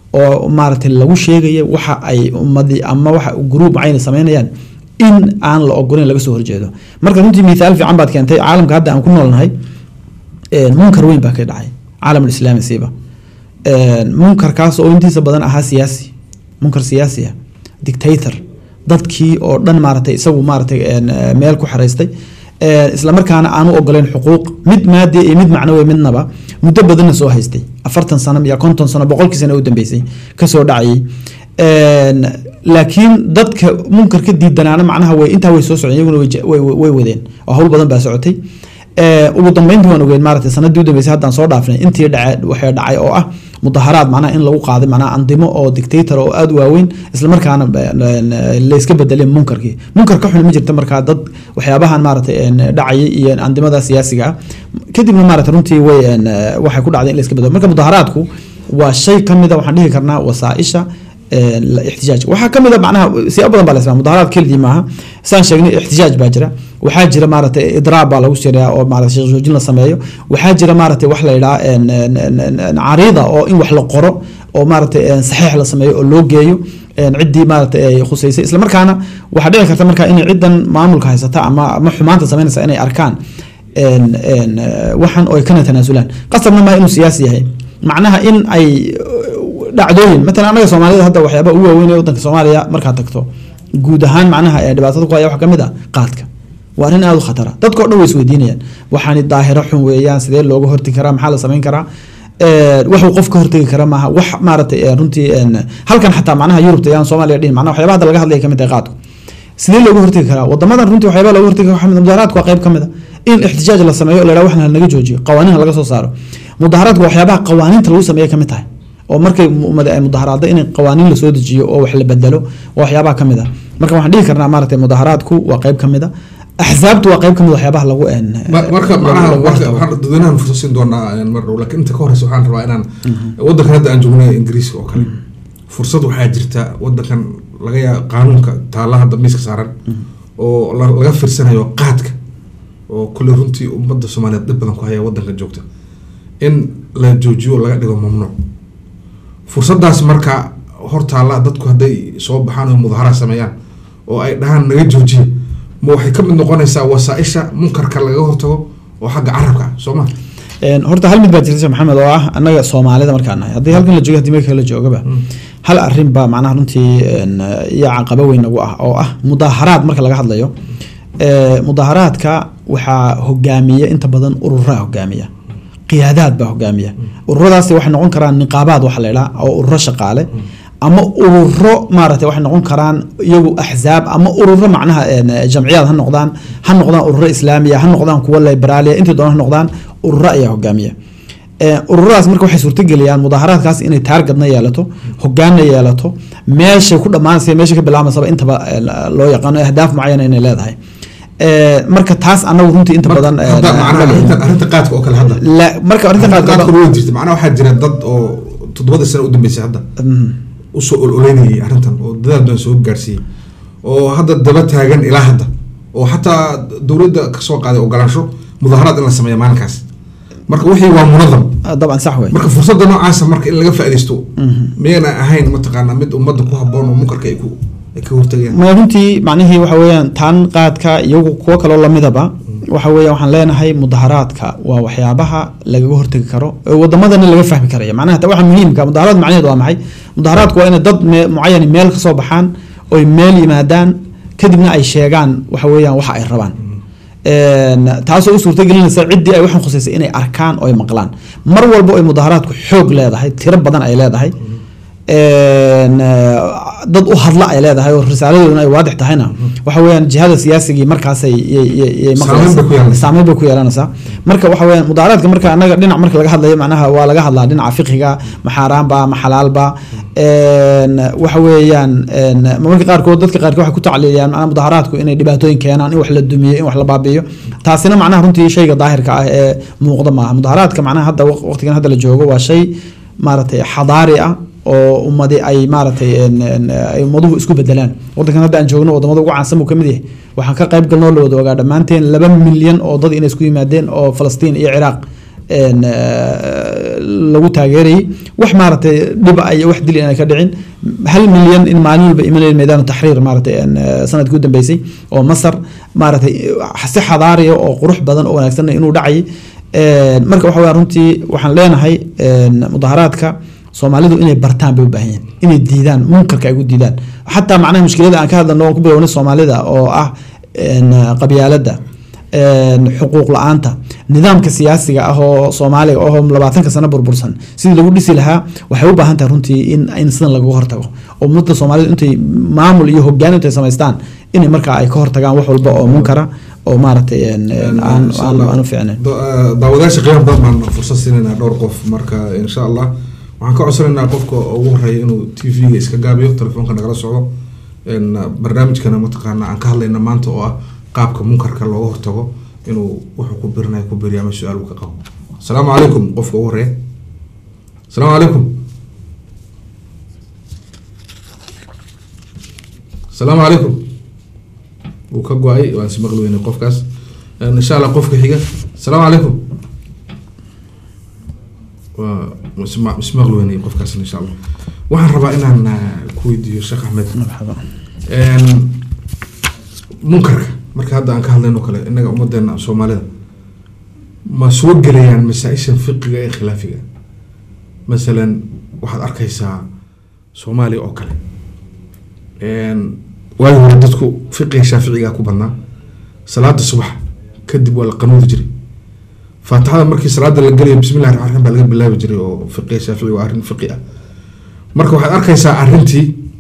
oo maaragtay lagu sheegaya waxa ay ummadi ama waxa gruub macayna sameynayaan in aan la ogolayn laga soo horjeedo. Marka runtii mithaal fiican baad keentay caalamka hadda aan ku noolnahay munkar weyn baa ka dhacay caalam alislaami siiba munkarkaas oo intiisa badan ahaa siyaasi. Munkar siyaasi ah dictator. Dadkii oo dhan maaragtay isagu eh, meel ku xaraystay Eh, isla markaana aanu ogoleyn xuquuq. Mid maadi iyo mid macnawi midnaba muddo badanna soo haystay. Afartan sano iyo konton sano boqolkii sano u dambeysay ka soo dhacayay. Laakiin dadka munkarka diidanaana macnaha intaa way soo socdeen iyaguna way wadeen. Oo hawl badan baa socotay ugu dambeyntii waan ogeyn maaragtay sanadii u dambeysay haddaan soo dhaafnay intii dhace waxay dhacay oo ah mudaharaad macnaha in lagu qaaday macnaha andimo oo dictator oo aada waaweyn isla markaana een, la iska bedelay munkarkii. Munkar ka xun ma jirta markaa dad waxyaabahan maaragtay een, dhacayay iyo andimada siyaasiga ah. Kadibna maaragtay runtii way waxay ku dhacday in la iska bedelo marka mudaharaadku waa shay ka mid a waxaan dhihi karnaa wasaaisha ixtijaaj. Waxaa ka mid a macnaha siyaabo badan baa la ismaa mudaharaad keligii maaha. Saan sheegnay ixtijaaj baa jira waxaa jira maaragtay idraab baa lagu jiraa oo maaragtay sheekh joojin la sameeyo. Waxaa jira maaragtay wax la yidhaha cariida oo in wax la qoro oo maaragtay een, saxiix la sameeyo oo loo geeyo ciddii maaragtay ay khuseysay isla markaana waxaa dhici karta marka in ciddan maamulka haysata ama ama xumaanta sameynaysa inay arkaan waxan oo kana tanaasulaan qasabna maaha inuu siyaasi yahay. Macnaha in ay dhacdooyin matalan anaga soomaalida hadda waxyaaba ugu waaweyn ee wadanka soomaaliya markaad tagto. Guud ahaan macnaha dhibaatada ku haya waxaa ka mid ah qaadka waa arrin aada u khatara. Dadka o dhan way isweydiinayaan waxaani daahiro xun weeyaan sidee looga hortegi karaa maxaa la samayn karaa? Waxuu qof ka hortegi kara maaha. Wax maaragtay eh, runtii halkan xataa macnaha yurubta yaan soomaaliya dhihin macnaha waxyaaba hadda laga hadlaya ka mid tahay qaadku. Sidee looga hortegi karaa? Wadamadan runtii waxyaaba looga hortegi kara ah mudaharaadku waa qayb ka mid a in ixtijaaj la sameeyo oo la yidhaha waxna laga joojiyo qawaaniin laga soo saaro. Mudaharaadku waxyaabaha qawaaniinta lagu sameeya ka mid tahay. Oo markay ummada in qawaaniin la soo dejiyo oo wax la bedelo waa waxyaabaha ka mid a marka waxaan dhihi karnaa maaragtay mudaharaadku waa qayb ka mid a axsaabtu waa qayb ka mid a waxyaabaha lagu marka macnaha waxaan dadweynahan fursad siin doonaa mar dhow laakiin inta ka horeysa waxaan rabaa inaan wadankan hadda aan joognay ingiriiska oo kale. Fursad waxaa jirta wadankan laga yaa qaanuunka taalla hadda miiska saaran oo la- laga fiirsanayo qaadka oo kule runtii ummadda soomaaliyeed dhib badan ku haya wadanka joogta. In la joojiyo oo laga dhigo mamnuuc. Fursadaas marka hortaalla dadku hadday soo baxaan oo mudahara sameeyaan oo ay dhahaan naga joojiya ma waxay ka mid noqonaysaa wasaaisha munkarka laga hortago oo xagga carabka soo ma? Een, horta hal mid baa jirta sheekh maxamed oo ah annaga soomaalida markaan nahay. Haddii halkan la joogo haddii meel kale la joogaba hal arrin baa macnaha runtii iyo caqabo weyn nagu ah oo ah mudaharaad marka laga hadlayo. Ee, mudaharaadka waxaa hogaamiya inta badan ururaa hogaamiya. Qiyaadaad baa hogaamiya. Ururadaasi waxay noqon karaan niqaabaad waxa la idhaha oo ururo shaqaale ama ururo maaragtay waxay noqon karaan iyagu axzaab ama ururo macnaha jamciyaad ha noqdaan ha noqdaan ururo islaamiya ha noqdaan kuwa liberaaliya intii doona ha noqdaan ururo ayaa hogaamiya. Ururadaas marka waxay suurtageliyaan mudaharaadkaas inay taargadna yeelato hogaanna yeelato meeshay ku dhammaanaysa meesha ka bilaabmaysaba intaba ee, loo yaqaano ahdaaf mucayana inay leedahay. Ee, marka taas anagu runtii inta badan arrinta arrinta qaadka oo kale hadda. Marka arrinta qaadka way jirta macnaha waxaa jira dad oo toddobadii sano u dambeysay hadda. Mhm. U soo ololeynayay arrintan oo dadaal badan soo gaarsiiyey oo hadda daba taagan ilaa hadda oo xataa dowladda ka soo qaaday ogolaansho mudaharaad in la sameeyo maalinkaas. Marka wixii waa munadam dabcan sax wey marka fursadda noocaasa marka in laga faaidaysto miyayna ahayn mataqaana mid ummadda ku haboon oo munkarka ay ku ay ka hortagayaan maya runtii macnihii waxa weeyaan taan qaadka iyagu kuwo kaloo lamidaba waxa weeya waxaan leenahay mudaharaadka waa waxyaabaha lagaga hortegi karo wadamadana laga fahmi karaya macnaha ta waxa muhiimka mudaharaad macnaheedu waa maxay? Mudaharaadku waa inay dad mucayani meel ka soo baxaan oy meel yimaadaan kadibna ay sheegaan waxa weeyaan waxa ay rabaan. Taasoo u suurtagelinaysa ciddii ay waxaan khuseysay inay arkaan oo ay maqlaan. Mar walba ay mudaharaadku xoog leedahay tiro badan ay leedahay dad u hadla ay leedahay oo risaaladooduna ay waadix tahayna. Waxa weeyaan jihada siyaasigii markaasay Saameyn bay ku yeelanaysaa. marka waxa weeyaan mudaharaadka marka anaga dhinac marka laga hadlayo macnaha waa laga hadlaa dhinaca fiqiga ma xaaraanba ma xalaalba een, waxa weeyaan marmarka qaarkood dadka qaarkood waxay ku tacliiliyaan macnaha mudaharaadku inay dhibaatooyin keenaan in wax la dumiyo in wax la baabi'iyo. Taasina macnaha runtii shayga daahirka ah ee muuqda maaha. Mudaharaadka macnaha hadda waq- waqtigan hadda la joogo waa shay maaragtay xadaari ah oo ummadi ay maaragtay ay ummaduhu isku bedelaan wadankan hadda aan joogno waddamada ugu caansan buu ka mid yahay. Waxaan ka qayb galnoo la wada ogaa dhammaanteen laba milyan oo dad inay isku yimaadeen oo falastiin iyo ciraaq eh, lagu taageerayay. Wax maaragtay dhiba ay wax dil inay ka dhicin. Hal milyan in maalin walba imanaya meedaan taxriir maaragtay eh, sannadkii u dambeysay oo masar maaragtay si xadaariya oo qurux badan oo wanaagsan inuu dhacay. Marka waxa weya runtii waxaan leenahay een, mudaharaadka soomaalidu inay bartaan bay u baahan yihiin inay diidaan munkarka ay ku diidaan. Xataa macnaha mushkilada aan ka hadlano oo ku bilownay soomaalida oo ah een, xuquuq la'aanta. Nidaamka siyaasiga ah oo soomaaliga oo labaatanka sano burbursan sidii lagu dhisi lahaa waxay u baahan tahay runtii in sidan lagaga hortago. Oo ummadda soomaalidu intay maamul iyo hogaan intay samaystaan inay markaa ay ka hortagaan wax walba oo munkara oo maaragtay aan u fiicnayn. Eh, daawadayaasha qiimo badan baan fursad siinaynaa dhowr qof marka insha allah waxaan ka codsanaynaa qofka ugu horreeya inuu t v-ga iska gaabiyo telefoonka nagala socdo barnaamijkana mataqaana aan ka hadlayna maanta oo ah qaabka munkarka looga hortago inuu wuxuu ku birinayo ku biriyo ama su'aal uu ka qabo. Asalaamu calaykum qofka ugu horreeya asalaamu calaykum. Asalaamu calaykum. Wuu ka go'ay waan si maqli weynay qofkaas. Insha allah qofka xiga. Asalaamu calaykum weynay qofkaas insha allah. Waxaan rabaa inaan ah, ku weydiiyo sheekh axmed munkarka marka hadda aan ka hadlayno kale innaga ummadeena soomaalida. Ma soo gelayaan masaa-isha fiqiga ee khilaafiga? Masalan waxaad arkaysaa soomaaliya oo kale. Waagi hore dadku fiqiga shaaficiga ku badnaa. Salaada subax kadib waa la qanuudi jiray faatixada markii salaada la gelaya bismillahi raxmaan raxiim baa laga bilaabi jiray oo fiqiga shaafici waa arrin fiqi ah. Marka waxaad arkaysaa arrintii